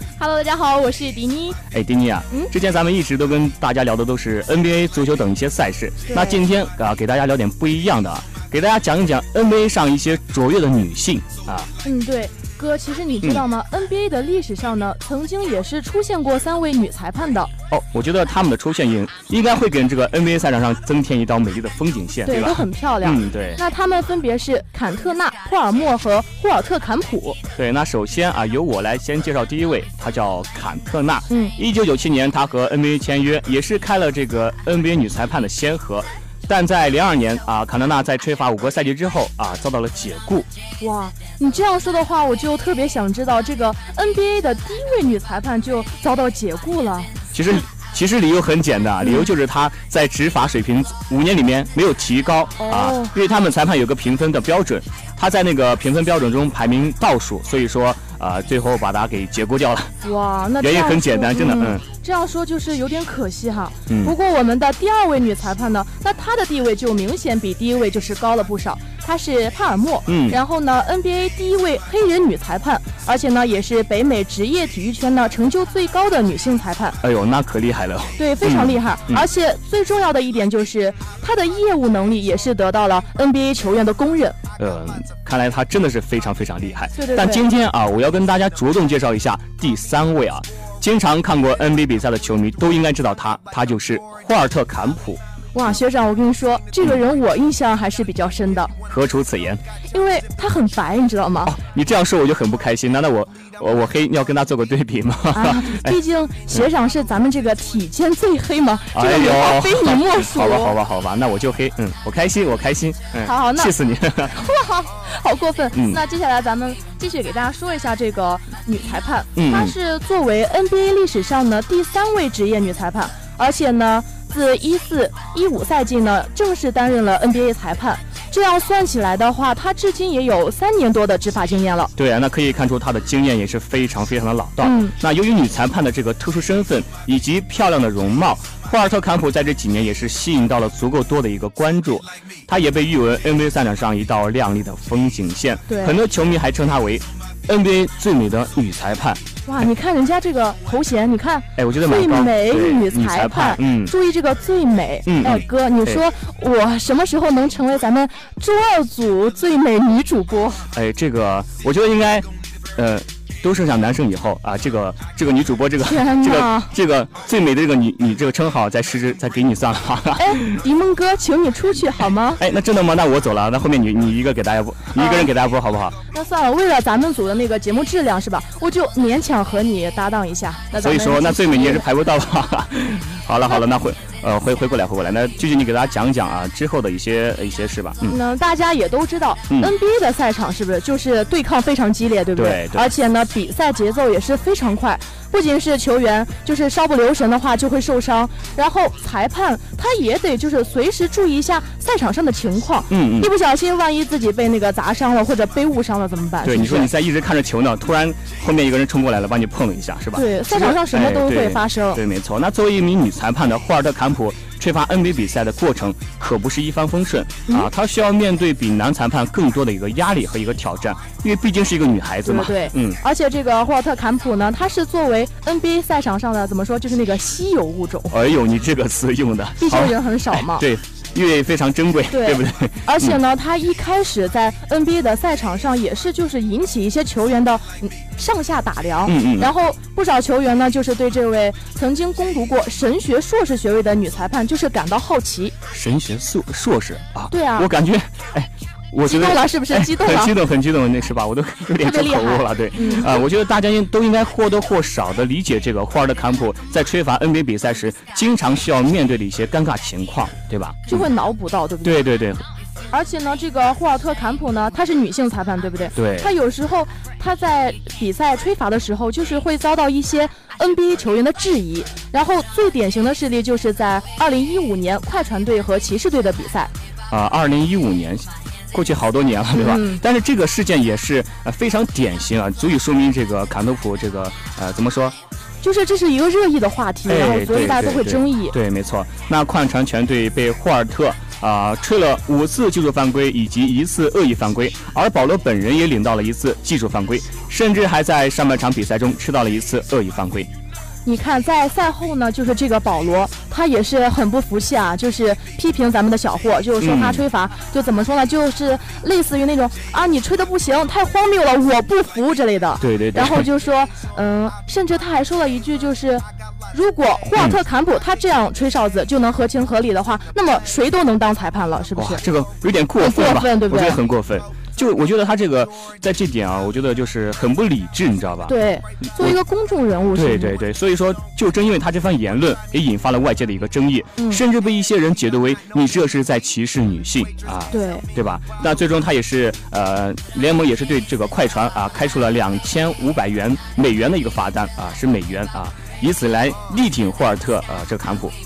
Hello，大家好，我是迪妮。哎，丁尼啊，嗯之前咱们一直都跟大家聊的都是 NBA、足球等一些赛事，对那今天啊，给大家聊点不一样的啊，给大家讲一讲 NBA 上一些卓越的女性啊。嗯，对，哥，其实你知道吗、n 嗯 b a 的历史上呢，曾经也是出现过三位女裁判的，哦，我觉得她们的出现应应该会给这个 NBA 赛场上增添一道美丽的风景线，对，都吧？很漂亮。嗯，对那她们分别是坎特纳、霍尔默和霍尔特坎普。对。那首先啊，由我来先介绍第一位，她叫坎特纳。嗯，一九九七年，她和 NBA 签约，也是开了这个 NBA 女裁判的先河。但在零二年啊，坎特纳在吹罚五个赛季之后啊，遭到了解雇。哇，你这样说的话，我就特别想知道这个 NBA 的第一位女裁判就遭到解雇了。其实其实理由很简单，啊，理由就是他在执法水平五年里面没有提高啊哦，因为他们裁判有个评分的标准，他在那个评分标准中排名倒数，所以说啊，最后把他给解雇掉了。哇，那原因这样很简说单，真的，嗯，这样说就是有点可惜哈。嗯不过我们的第二位女裁判呢，那她的地位就明显比第一位就是高了不少。她是帕尔默，嗯然后呢，NBA 第一位黑人女裁判，而且呢也是北美职业体育圈呢成就最高的女性裁判，哎呦，那可厉害了。对，非常厉害。嗯而且最重要的一点就是她的业务能力也是得到了 NBA 球员的公认。呃，看来他真的是非常非常厉害。对对对但今天啊，我要跟大家着重介绍一下第三位啊，经常看过 NBA 比赛的球迷都应该知道他，他就是霍尔特坎普。哇，学长，我跟你说，这个人我印象还是比较深的，何出此言？因为她很白，你知道吗？你这样说我就很不开心。难道我我我黑要跟他做个对比吗？ 哎啊，毕竟学长是咱们这个体间最黑嘛，这个没哎法呦非 你莫属。好吧，好吧，好吧，那我就黑，嗯，我开心，我开心，嗯，好好那气死你。 好好过分。嗯那接下来咱们继续给大家说一下这个女裁判，嗯她是作为 NBA 历史上呢第三位职业女裁判，而且呢，自一四一五赛季呢正式担任了 NBA 裁判。这样算起来的话，她至今也有三年多的执法经验了。对啊，那可以看出他的经验也是非常非常的老道。嗯那由于女裁判的这个特殊身份以及漂亮的容貌，霍尔特坎普在这几年也是吸引到了足够多的一个关注，她也被誉为 NBA 赛场上一道亮丽的风景线。对很多球迷还称她为 NBA 最美的女裁判。哇，你看人家这个头衔，你看哎，我觉得蛮最高。美对女女裁判，嗯，注意这个最美。嗯哎嗯，哥，你说我什么时候能成为咱们周二组最美女主播？哎，这个我觉得应该，呃，都生下男生以后啊，这个这个女主播这个天这个哪这个最美的这个女女这个称号，再实施再给你算了。哈哈。哎，迪梦哥，请你出去好吗？哎，那真的吗？那我走了，那后面你你一个给大家播，你一个人给大家播好不好？那算了，为了咱们组的那个节目质量是吧？我就勉强和你搭档一下。那咱所们以说，那最美你也是排不到吧？ 好了好了，那那回呃回回过来回过来，那继续你给大家讲讲啊之后的一些一些事吧。嗯，那大家也都知道、嗯 n b a 的赛场是不是就是对抗非常激烈，对不对对而且呢，比赛节奏也是非常快，不仅是球员，就是稍不留神的话就会受伤，然后裁判他也得就是随时注意一下赛场上的情况，嗯嗯一不小心万一自己被那个砸伤了或者被误伤了怎么办？对，是你不是说你在一直看着球呢，突然后面一个人冲过来了，帮你碰了一下，是吧？对赛场上什么哎都对会发生。对，没错。那作为一名女裁判的霍尔特坎普吹罚 NBA 比赛的过程可不是一帆风顺、嗯啊，她需要面对比男裁判更多的一个压力和一个挑战，因为毕竟是一个女孩子嘛。对对嗯，而且这个霍尔特坎普呢，他是作为 NBA 赛场上的怎么说，就是那个稀有物种，哎呦，你这个词用的毕竟好哎人很少嘛。对，因为非常珍贵，对不对？而且呢，他一开始在 NBA 的赛场上也是就是引起一些球员的嗯上下打量，嗯嗯然后不少球员呢就是对这位曾经攻读过神学硕士学位的女裁判就是感到好奇。神学硕硕士啊，对啊我感觉，哎，我觉激得动了是不是？激 动很了激。动，很激动，那是吧？我都有点 特出别口厉害嗯误了，对，啊、我觉得大家应都应该或多或少的理解这个霍尔德坎普在吹罚 NBA 比赛时，经常需要面对的一些尴尬情况，对吧？就会脑补到，对不对？对对对而且呢，这个霍尔特坎普呢，她是女性裁判，对不对？对，他有时候他在比赛吹罚的时候，就是会遭到一些 NBA 球员的质疑。然后最典型的事例就是在2015年快船队和骑士队的比赛。啊，二零一五年。过去好多年了，对吧？嗯但是这个事件也是呃非常典型啊，足以说明这个坎特普这个呃怎么说就是这是一个热议的话题，哎然后所以大家都会争议。对，没错。那快船全队被霍尔特啊、吹了五次技术犯规以及一次恶意犯规，而保罗本人也领到了一次技术犯规，甚至还在上半场比赛中吃到了一次恶意犯规。你看，在赛后呢，就是这个保罗，他也是很不服气啊，就是批评咱们的小霍，就是说他嗯吹罚，就怎么说呢，就是类似于那种啊，你吹的不行，太荒谬了，我不服之类的。对对对然后就说，嗯，甚至他还说了一句，就是如果霍尔特坎普他这样吹哨子就能合情合理的话，那么谁都能当裁判了，是不 哇是，？这个有点过分吧？过分对不对我觉得很过分。就我觉得他这个在这点啊，我觉得就是很不理智，你知道吧？对，作为一个公众人物，对是吗对对，所以说，就正因为他这番言论，也引发了外界的一个争议，嗯甚至被一些人解读为你这是在歧视女性啊，对，对吧？那最终他也是呃，联盟也是对这个快船啊开出了两千五百元美元的一个罚单啊，是美元啊，以此来力挺霍尔特呃这个坎普。